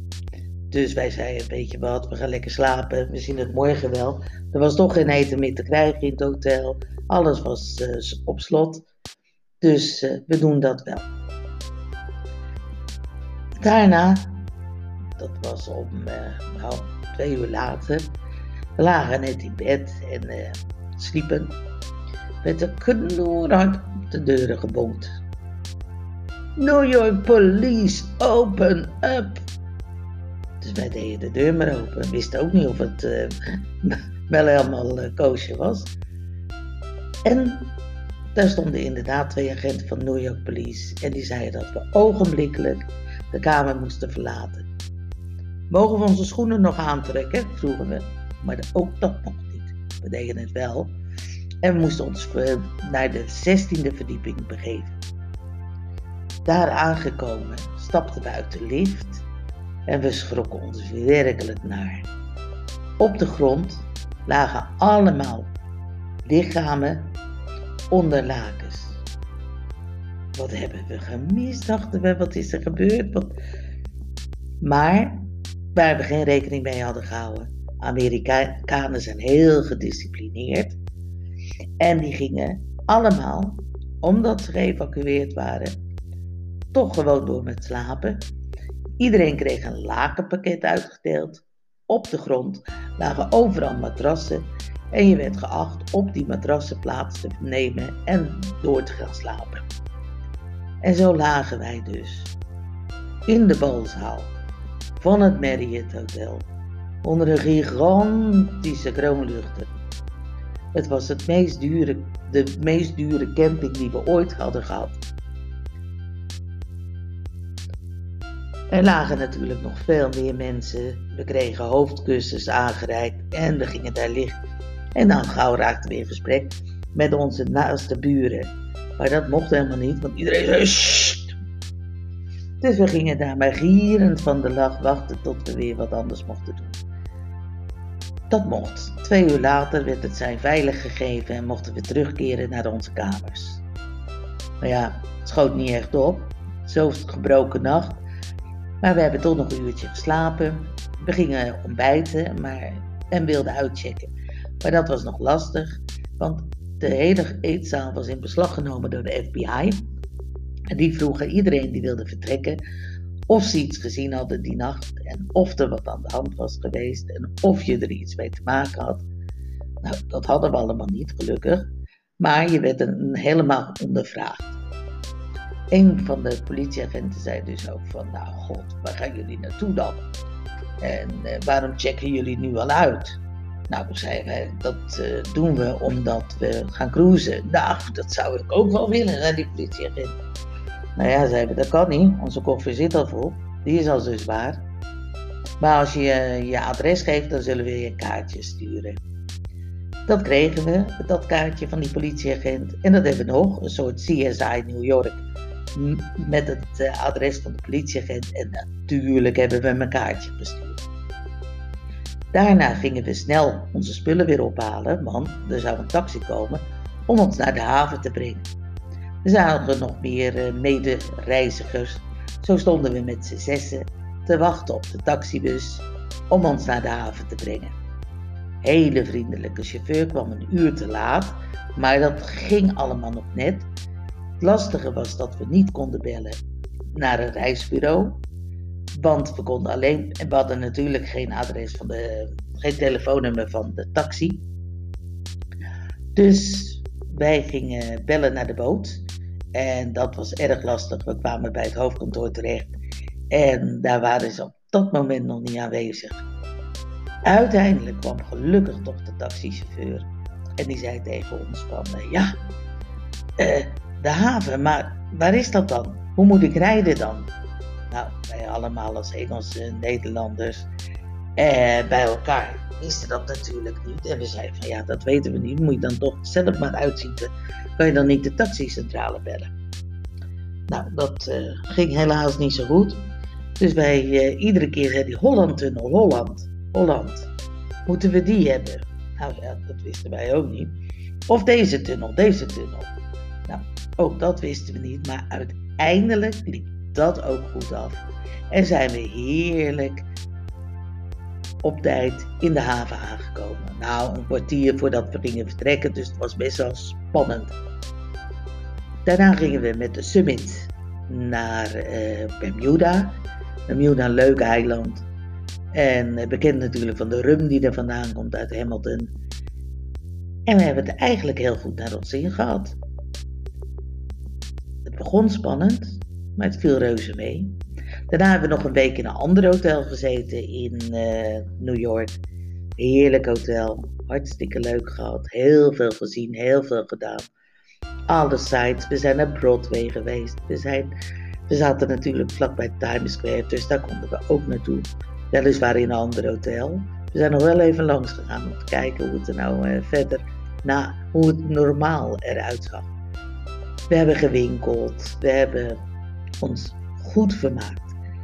Dus wij zeiden, weet je wat, we gaan lekker slapen. We zien het morgen wel. Er was toch geen eten meer te krijgen in het hotel. Alles was op slot. Dus we doen dat wel. Daarna, dat was om nou, twee uur later, we lagen net in bed en sliepen. Met een knoerhard op de deuren gebonkt. New York Police, open up! Dus wij deden de deur maar open. We wisten ook niet of het wel helemaal uh, koosje was. En daar stonden inderdaad twee agenten van New York Police en die zeiden dat we ogenblikkelijk de kamer moesten verlaten. Mogen we onze schoenen nog aantrekken? vroegen we, maar ook dat mocht niet. We deden het wel en we moesten ons eh, naar de 16e verdieping begeven. Daar aangekomen stapten we uit de lift en we schrokken ons werkelijk naar. Op de grond lagen allemaal lichamen onder lakens. Wat hebben we gemist, dachten we, wat is er gebeurd? Wat... Maar waar we geen rekening mee hadden gehouden. Amerikanen zijn heel gedisciplineerd. En die gingen allemaal, omdat ze geëvacueerd waren, toch gewoon door met slapen. Iedereen kreeg een lakenpakket uitgedeeld op de grond lagen overal matrassen en je werd geacht op die matrassen plaats te nemen en door te gaan slapen. En zo lagen wij dus in de balzaal van het Marriott Hotel onder een gigantische kroonluchter. Het was het meest dure, de meest dure camping die we ooit hadden gehad. Er lagen natuurlijk nog veel meer mensen. We kregen hoofdkussens aangereikt en we gingen daar liggen. En dan gauw raakten we in gesprek met onze naaste buren. Maar dat mocht helemaal niet, want iedereen zei! Dus we gingen daar maar gierend van de lach wachten tot we weer wat anders mochten doen. Dat mocht. Twee uur later werd het zijn veilig gegeven en mochten we terugkeren naar onze kamers. Maar ja, het schoot niet echt op. Zo'n gebroken nacht. Maar we hebben toch nog een uurtje geslapen. We gingen ontbijten maar, en wilden uitchecken. Maar dat was nog lastig, want de hele eetzaal was in beslag genomen door de FBI. En die vroegen iedereen die wilde vertrekken of ze iets gezien hadden die nacht en of er wat aan de hand was geweest en of je er iets mee te maken had. Nou, dat hadden we allemaal niet, gelukkig. Maar je werd een, helemaal ondervraagd. Een van de politieagenten zei dus ook van, nou god, waar gaan jullie naartoe dan? En eh, waarom checken jullie nu al uit? Nou, zeiden wij, dat uh, doen we omdat we gaan cruisen. Nou, dat zou ik ook wel willen, zei die politieagent. Nou ja, we, dat kan niet. Onze koffer zit al vol. Die is al zwaar. Maar als je je adres geeft, dan zullen we je een kaartje sturen. Dat kregen we, dat kaartje van die politieagent. En dat hebben we nog, een soort CSI New York. Met het eh, adres van de politieagent. En natuurlijk hebben we een kaartje gestuurd. Daarna gingen we snel onze spullen weer ophalen, want er zou een taxi komen om ons naar de haven te brengen. Er zaten nog meer uh, medereizigers. Zo stonden we met z'n zessen te wachten op de taxibus om ons naar de haven te brengen. Hele vriendelijke chauffeur kwam een uur te laat, maar dat ging allemaal nog net. Het lastige was dat we niet konden bellen naar een reisbureau, want we konden alleen, en we hadden natuurlijk geen adres van de, geen telefoonnummer van de taxi. Dus wij gingen bellen naar de boot. En dat was erg lastig. We kwamen bij het hoofdkantoor terecht. En daar waren ze op dat moment nog niet aanwezig. Uiteindelijk kwam gelukkig toch de taxichauffeur. En die zei tegen ons van, uh, ja, uh, de haven, maar waar is dat dan? Hoe moet ik rijden dan? Nou, wij allemaal als Engelse Nederlanders uh, bij elkaar wisten dat natuurlijk niet. En we zeiden van, ja, dat weten we niet. Moet je dan toch zelf maar uitzien. Kan je dan niet de taxicentrale bellen? Nou, dat ging helaas niet zo goed. Dus wij iedere keer zei die Holland-tunnel, Holland. Holland. Moeten we die hebben? Nou ja, dat wisten wij ook niet. Of deze tunnel, deze tunnel. Nou, ook dat wisten we niet, maar uiteindelijk liep dat ook goed af. En zijn we heerlijk op tijd in de haven aangekomen. Nou, een kwartier voordat we gingen vertrekken, dus het was best wel spannend. Daarna gingen we met de summit naar uh, Bermuda. Bermuda, een leuk eiland. En eh, bekend natuurlijk van de rum die er vandaan komt uit Hamilton. En we hebben het eigenlijk heel goed naar ons zin gehad. Het begon spannend, maar het viel reuze mee. Daarna hebben we nog een week in een ander hotel gezeten in uh, New York. Heerlijk hotel, hartstikke leuk gehad, heel veel gezien, heel veel gedaan. Alle sites, we zijn naar Broadway geweest. We, zijn, we zaten natuurlijk vlakbij Times Square, dus daar konden we ook naartoe. Weliswaar in een ander hotel. We zijn nog wel even langs gegaan om te kijken hoe het er nou uh, verder, na, hoe het normaal eruit zag. We hebben gewinkeld, we hebben ons goed vermaakt.